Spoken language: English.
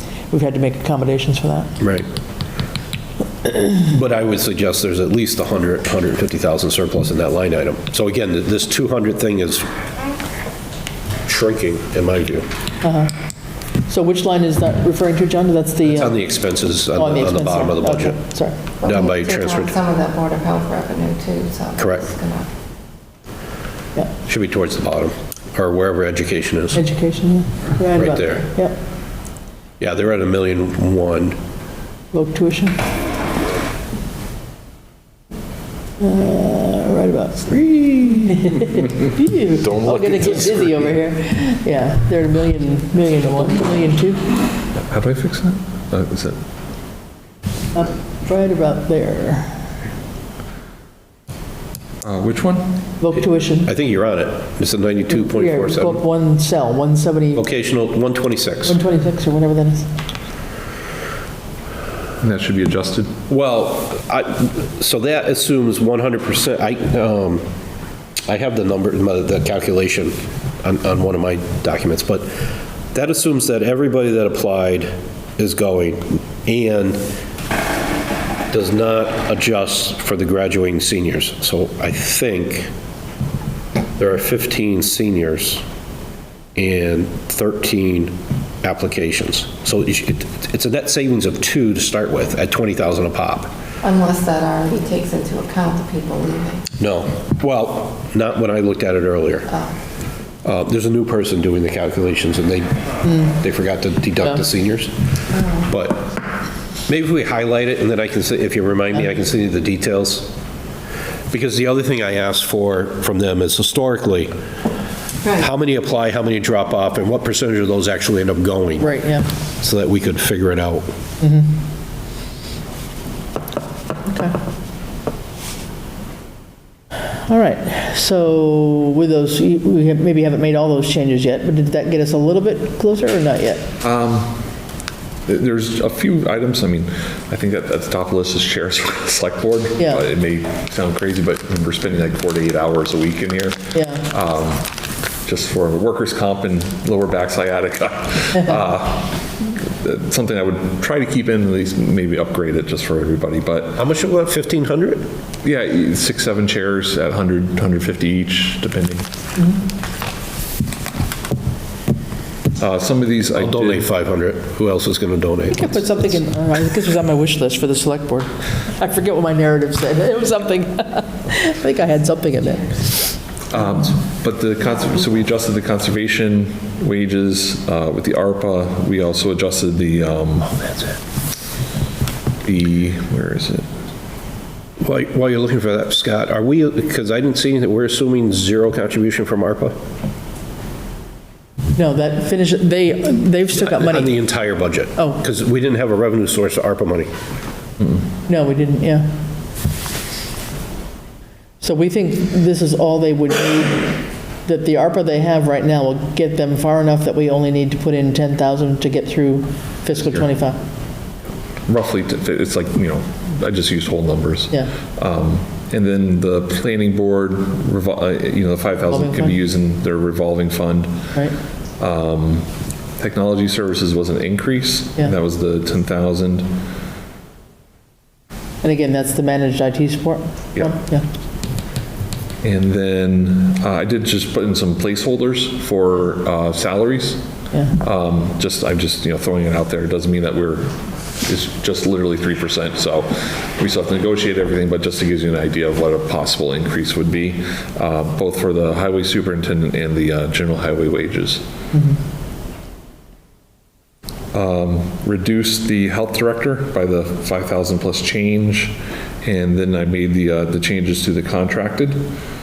we've had to make accommodations for that. Right. But I would suggest there's at least 100, 150,000 surplus in that line item. So again, th- this 200 thing is shrinking, in my view, So which line is that referring to, John? That's the... uh, on the expenses, oh, on the on the expense bottom of the line. Okay, budget, Sorry. down by Take out transfer, Some of that Board of Health revenue too, so. it's Correct. gonna- should be towards the bottom, or wherever education is. Education, yeah. Yeah, I'd Right love- there. Yep, Yeah, they're at a million one. low tuition. Uh, Right about three. Don't look at this. I'm gonna get dizzy over here. Yeah, they're at a million, million and one, million two, How do I fix that? Oh, is it? right about there. Uh, which one? Voc tuition. I think you're on it. It's a Yeah, go up 92.47. One cell, 170, Vocational, 126. 126 or whatever that is. And that should be adjusted. Well, I, so that assumes 100%, I, um, I have the number, the calculation on, on one of my documents, but that assumes that everybody that applied is going and does not adjust for the graduating seniors. So I think there are 15 seniors and 13 applications. So you should- it's a net savings of two to start with at 20,000 a pop. Unless that already takes into account the people leaving. No, well, not when I looked at it earlier. Uh, There's a new person doing the calculations and they, they forgot to deduct the seniors. But maybe if we highlight it and then I can say, if you remind me, I can send you the details. Because the other thing I asked for from them is historically, how Right, many apply, how many drop off, and what percentage of those actually end up going? Right, yeah. so that we could figure it out. All right, so with those, we have- maybe haven't made all those changes yet, but did that get us a little bit closer or not yet? There- There's a few items, I mean, I think that, at the top of the list is chairs for the select board. Yeah. Uh, It may sound crazy, but we're spending like four to eight hours a week in here. Yeah. Um, Just for workers' comp and lower back sciatica. Uh, that's Something I would try to keep in, at least maybe upgrade it just for everybody, but How much it was, 1,500? yeah, six, seven chairs at 100, 150 each, depending. Mm-hmm. Uh, Some of these I I'll did. donate 500. Who else is going to donate? I put something in, uh, I think this was on my wish list for the select board. I forget what my narrative said, it was something, I think I had something in there. Um, But the, cons- so we adjusted the conservation wages uh, with the ARPA. We also adjusted the, um, the, where is it? While while you're looking for that, Scott, are we, because I didn't see anything, we're assuming zero contribution from ARPA? No, that finish, they, they've still got On the money. entire budget? Oh. Because we didn't have a revenue source to ARPA money. No, we didn't, yeah. So we think this is all they would need, that the ARPA they have right now will get them far enough that we only need to put in 10,000 to get through fiscal '25. Roughly, to fit- it's like, you know, I just used whole numbers. Yeah. Um, And then the planning board, revol- uh, you know, the 5,000 can Revolving fund. be used in their revolving fund. Right, Um, Technology services was an increase. Yeah. That was the 10,000. and again, that's the managed IT support? Yeah. And then uh, I did just put in some placeholders for uh, salaries. Yeah. Um, Just, I'm just, you know, throwing it out there. It doesn't mean that we're, it's just literally 3%. So we still have to negotiate everything, but just to give you an idea of what a possible increase would be, uh, both for the highway superintendent and the uh, general highway wages. Um, reduced the health director by the 5,000 plus change, and then I made the, uh, the changes to the contracted.